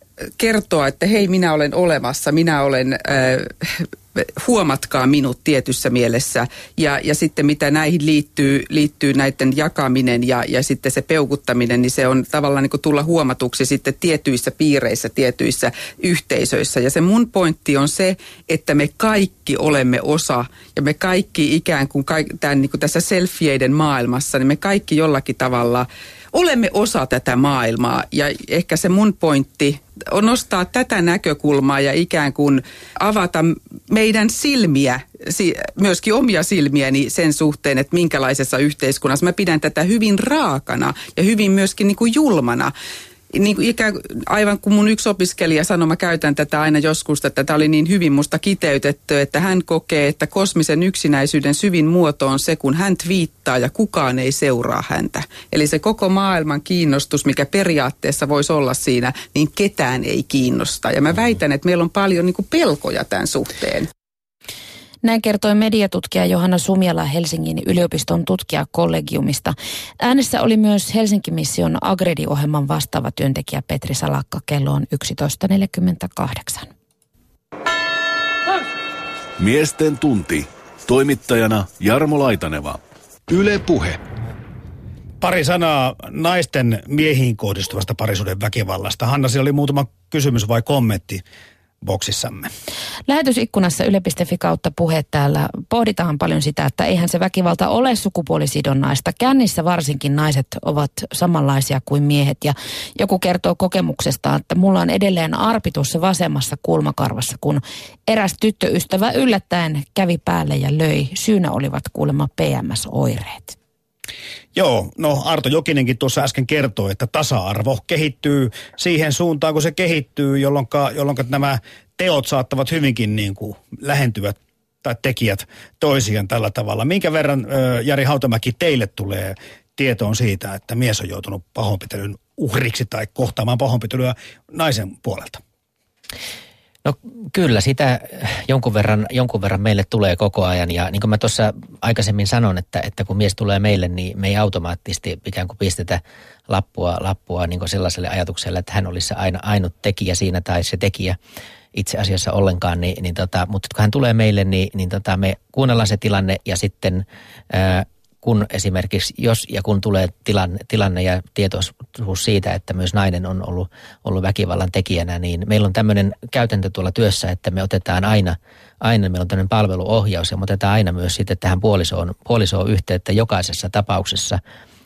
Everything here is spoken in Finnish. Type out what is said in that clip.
kertoa, että hei, minä olen olemassa, minä olen, äh, huomatkaa minut tietyssä mielessä. Ja, ja sitten mitä näihin liittyy, liittyy näiden jakaminen ja, ja sitten se peukuttaminen, niin se on tavallaan niin kuin tulla huomatuksi sitten tietyissä piireissä, tietyissä yhteisöissä. Ja se mun pointti on se, että me kaikki olemme osa ja me kaikki ikään kuin, tämän, niin kuin tässä selfieiden maailmassa, niin me kaikki jollakin tavalla – olemme osa tätä maailmaa ja ehkä se mun pointti on nostaa tätä näkökulmaa ja ikään kuin avata meidän silmiä, myöskin omia silmiäni sen suhteen, että minkälaisessa yhteiskunnassa. Mä pidän tätä hyvin raakana ja hyvin myöskin niin kuin julmana niin kuin ikään kuin, aivan kuin mun yksi opiskelija sanoi, mä käytän tätä aina joskus, että tämä oli niin hyvin musta kiteytetty, että hän kokee, että kosmisen yksinäisyyden syvin muoto on se, kun hän viittaa ja kukaan ei seuraa häntä. Eli se koko maailman kiinnostus, mikä periaatteessa voisi olla siinä, niin ketään ei kiinnosta. Ja mä väitän, että meillä on paljon niin kuin pelkoja tämän suhteen. Näin kertoi mediatutkija Johanna Sumjala Helsingin yliopiston tutkijakollegiumista. Äänessä oli myös Helsinki Mission Agredi-ohjelman vastaava työntekijä Petri Salakka. Kello on 11.48. Miesten tunti. Toimittajana Jarmo Laitaneva. Yle Puhe. Pari sanaa naisten miehiin kohdistuvasta parisuuden väkivallasta. Hanna, siellä oli muutama kysymys vai kommentti boksissamme. Lähetysikkunassa yle.fi kautta puhe täällä pohditaan paljon sitä, että eihän se väkivalta ole sukupuolisidonnaista. Kännissä varsinkin naiset ovat samanlaisia kuin miehet ja joku kertoo kokemuksesta, että mulla on edelleen arpi tuossa vasemmassa kulmakarvassa, kun eräs tyttöystävä yllättäen kävi päälle ja löi. Syynä olivat kuulemma PMS-oireet. Joo, no Arto Jokinenkin tuossa äsken kertoi, että tasa-arvo kehittyy siihen suuntaan, kun se kehittyy, jolloin, jolloin nämä teot saattavat hyvinkin niin kuin lähentyä tai tekijät toisiaan tällä tavalla. Minkä verran, Jari Hautamäki, teille tulee tietoon siitä, että mies on joutunut pahoinpitelyn uhriksi tai kohtaamaan pahoinpitelyä naisen puolelta? No kyllä, sitä jonkun verran, jonkun verran meille tulee koko ajan. Ja niin kuin mä tuossa aikaisemmin sanon, että, että kun mies tulee meille, niin me ei automaattisesti ikään kuin pistetä lappua, lappua niin kuin sellaiselle ajatukselle, että hän olisi aina ainut tekijä siinä tai se tekijä itse asiassa ollenkaan, niin, niin tota, mutta kun hän tulee meille, niin, niin tota, me kuunnellaan se tilanne ja sitten ää, kun esimerkiksi jos ja kun tulee tilanne, tilanne ja tietoisuus siitä, että myös nainen on ollut, ollut väkivallan tekijänä, niin meillä on tämmöinen käytäntö tuolla työssä, että me otetaan aina, aina meillä on tämmöinen palveluohjaus ja me otetaan aina myös sitten tähän puolisoon, puolisoon yhteyttä jokaisessa tapauksessa –